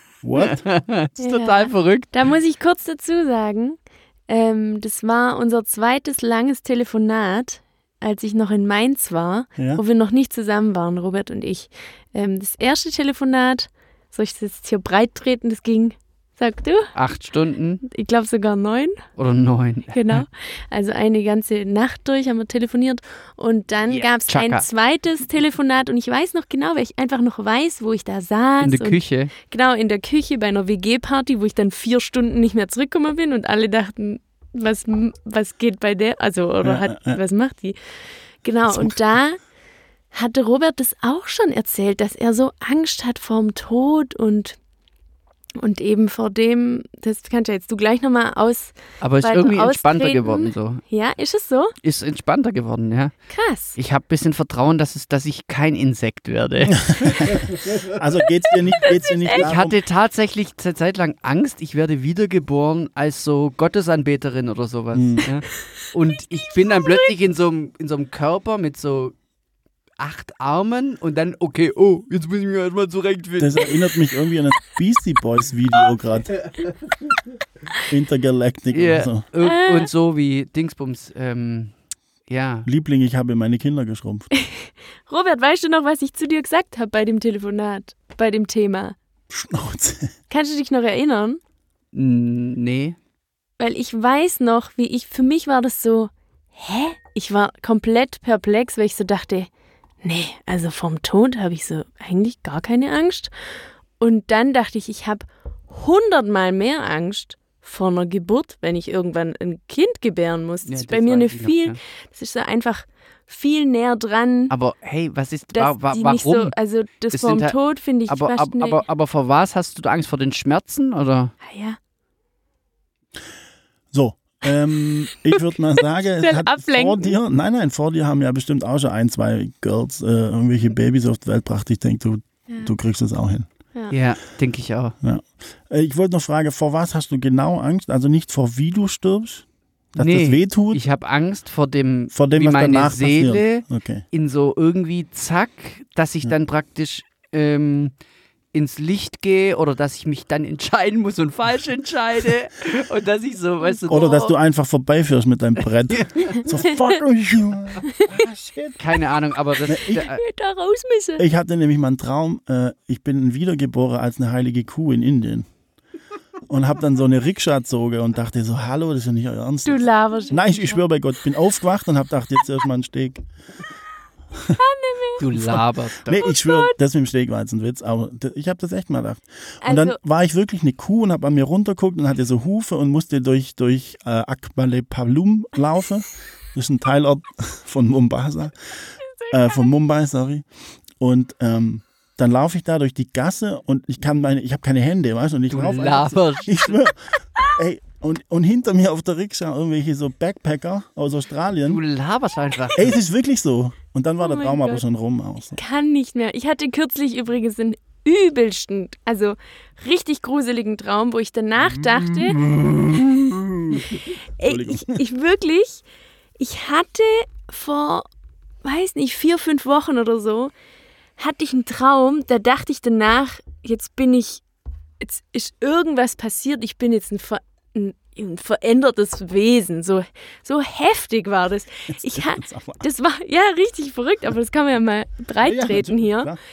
what? das ist Ja. total verrückt. Da muss ich kurz dazu sagen, ähm, das war unser zweites langes Telefonat, als ich noch in Mainz war, Ja. wo wir noch nicht zusammen waren, Robert und ich. Ähm, das erste Telefonat, soll ich das jetzt hier breit treten, das ging, sag du, Acht Stunden ich glaube sogar neun, oder neun. genau. Also eine ganze Nacht durch haben wir telefoniert und dann Yeah, gab es ein Chaka. zweites Telefonat und ich weiß noch genau, weil ich einfach noch weiß, wo ich da saß. In der und Küche. Genau, in der Küche bei einer WG-Party, wo ich dann vier Stunden nicht mehr zurückgekommen bin und alle dachten, was, m- was geht bei der, also, oder Ja, hat, ja, ja. was macht die? Genau, So. und da hatte Robert das auch schon erzählt, dass er so Angst hat vorm Tod und, und eben vor dem, das kannst ja jetzt du gleich nochmal aus. Aber ist Weil irgendwie du entspannter austreten- geworden so. Ja, ist es so? Ist entspannter geworden, ja. Krass. Ich habe ein bisschen Vertrauen, dass, es, dass ich kein Insekt werde. Also geht's dir nicht, geht's dir nicht Ich darum, hatte tatsächlich zur Zeit lang Angst, ich werde wiedergeboren als so Gottesanbeterin oder sowas. Ja. Und ich bin dann plötzlich in so, einem, in so einem Körper mit so acht Armen und dann, okay, oh, jetzt muss ich mich erstmal zurechtfinden. Das erinnert mich irgendwie an ein Beastie Boys Video gerade. Intergalactic Ja, und so. ir- Ah. Und so wie Dingsbums, ähm, ja. Liebling, ich habe meine Kinder geschrumpft. Robert, weißt du noch, was ich zu dir gesagt habe bei dem Telefonat, bei dem Thema? Schnauze. Kannst du dich noch erinnern? N- Nee. weil ich weiß noch, wie ich, für mich war das so, hä? Ich war komplett perplex, weil ich so dachte, nee, also vom Tod habe ich so eigentlich gar keine Angst. Und dann dachte ich, ich habe hundertmal mehr Angst vor einer Geburt, wenn ich irgendwann ein Kind gebären muss. Das Ja, ist das bei mir weiß eine ich noch, viel, ja. das ist so einfach viel näher dran, Aber hey, was ist, dass wa wa die warum? mich so, also das, Das vom sind halt- Tod finde ich aber, fast ab, eine, aber, aber vor was hast du da Angst? Vor den Schmerzen oder? ah, ja. So. Ähm, ich würde mal sagen, es Schnell hat vor ablenken. dir, nein, nein, vor dir haben ja bestimmt auch schon ein, zwei Girls äh, irgendwelche Babys auf die Welt gebracht. Ich denke, du, Ja. du kriegst das auch hin. Ja. Ja, denke ich auch. Äh, ich wollte noch fragen, vor was hast du genau Angst? Also nicht vor wie du stirbst, dass das Nee, wehtut, Ich habe Angst vor dem, vor dem, wie was meine danach Seele passiert. Okay. in so irgendwie zack, dass ich dann praktisch ähm, ins Licht gehe oder dass ich mich dann entscheiden muss und falsch entscheide und dass ich so, weißt du, Oder oh, dass du einfach vorbeifährst mit deinem Brett. so, fuck you. Ah, shit. keine Ahnung, aber das, ich- da, Da raus müssen. Ich hatte nämlich mal einen Traum, äh, ich bin wiedergeboren als eine heilige Kuh in Indien. Und habe dann so eine Rikscha zoge und dachte so, hallo, das ist ja nicht euer Ernst. Du laberst. Nein, ich, ich schwöre bei Gott, ich bin aufgewacht und habe gedacht, jetzt erstmal einen Steg. du laberst. doch. Nee, ich schwöre, das mit dem Steg war jetzt ein Witz, aber d- ich habe das echt mal gedacht. Und Also- dann war ich wirklich eine Kuh und habe an mir runterguckt und hatte so Hufe und musste durch, durch äh, Akbale Palum laufen. Das ist ein Teilort von Mombasa. Äh, von Mumbai, sorry. Und ähm, dann laufe ich da durch die Gasse und ich kann meine, ich habe keine Hände, weißt du? Und ich Du laufe einfach- laberst. Ich schwöre. Ey, und, und hinter mir auf der Rikscha irgendwelche so Backpacker aus Du Australien. laberst einfach. Ey, es ist wirklich so. Und dann war Oh der mein Traum aber Gott. schon rum aus. Kann nicht mehr. Ich hatte kürzlich übrigens den übelsten, also richtig gruseligen Traum, wo ich danach dachte, ey, Entschuldigung. ich, ich wirklich, ich hatte vor, weiß nicht, vier, fünf Wochen oder so, hatte ich einen Traum, da dachte ich danach, jetzt bin ich, jetzt ist irgendwas passiert, ich bin jetzt ein, ver, ein, ein verändertes Wesen. So, so heftig war das. Ich ha, Jetzt aber- das war ja richtig verrückt, aber das kann man ja mal breit treten Ja, hier. klar.